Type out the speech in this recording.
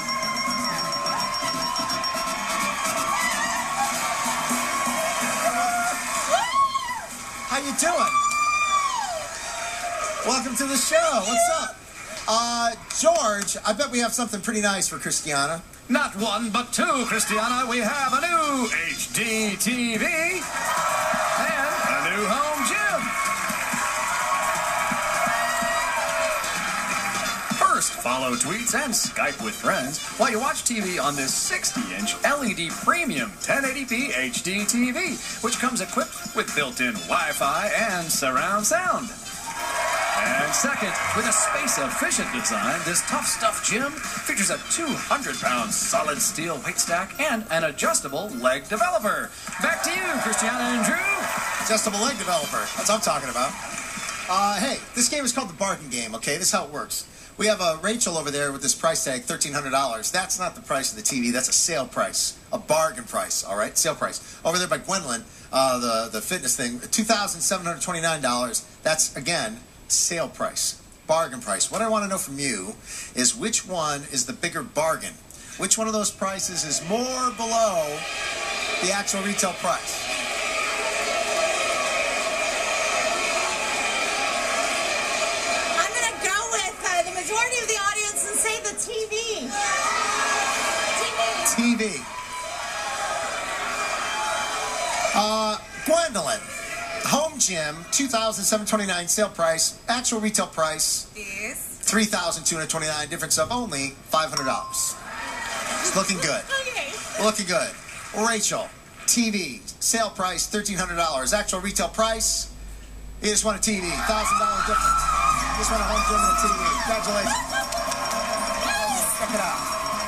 How you doing? Welcome to the show. What's up? Uh, George, I bet we have something pretty nice for Christiana. Not one, but two, Christiana. We have a new HD TV and a new home gym. First, follow tweets and Skype with friends while you watch TV on this 60-inch LED premium 1080p HD TV, which comes equipped with built-in Wi-Fi and surround sound. And second, with a space-efficient design, this Tuff Stuff gym features a 200-pound solid steel weight stack and an adjustable leg developer. Back to you, Christiana and Drew. Adjustable leg developer. That's what I'm talking about. Uh, hey, this game is called the bargain game, okay? This is how it works. We have uh, Rachel over there with this price tag, $1,300. That's not the price of the TV. That's a sale price, a bargain price, all right? Sale price. Over there by Gwendolyn, uh, the, the fitness thing, $2,729. That's, again, sale price, bargain price. What I want to know from you is which one is the bigger bargain? Which one of those prices is more below the actual retail price? I'm going to go with uh, the majority of the audience and say the TV. TV. TV. Uh, Gwendolyn, home gym, two thousand seven twenty nine sale price, actual retail price Yes. three thousand two hundred twenty nine. Difference of only five hundred dollars. It's looking good. Okay. Looking good. Rachel, TV, sale price thirteen hundred dollars. Actual retail price. You just want a TV, thousand dollar difference. You just want a home gym and a TV. Congratulations. Check it out.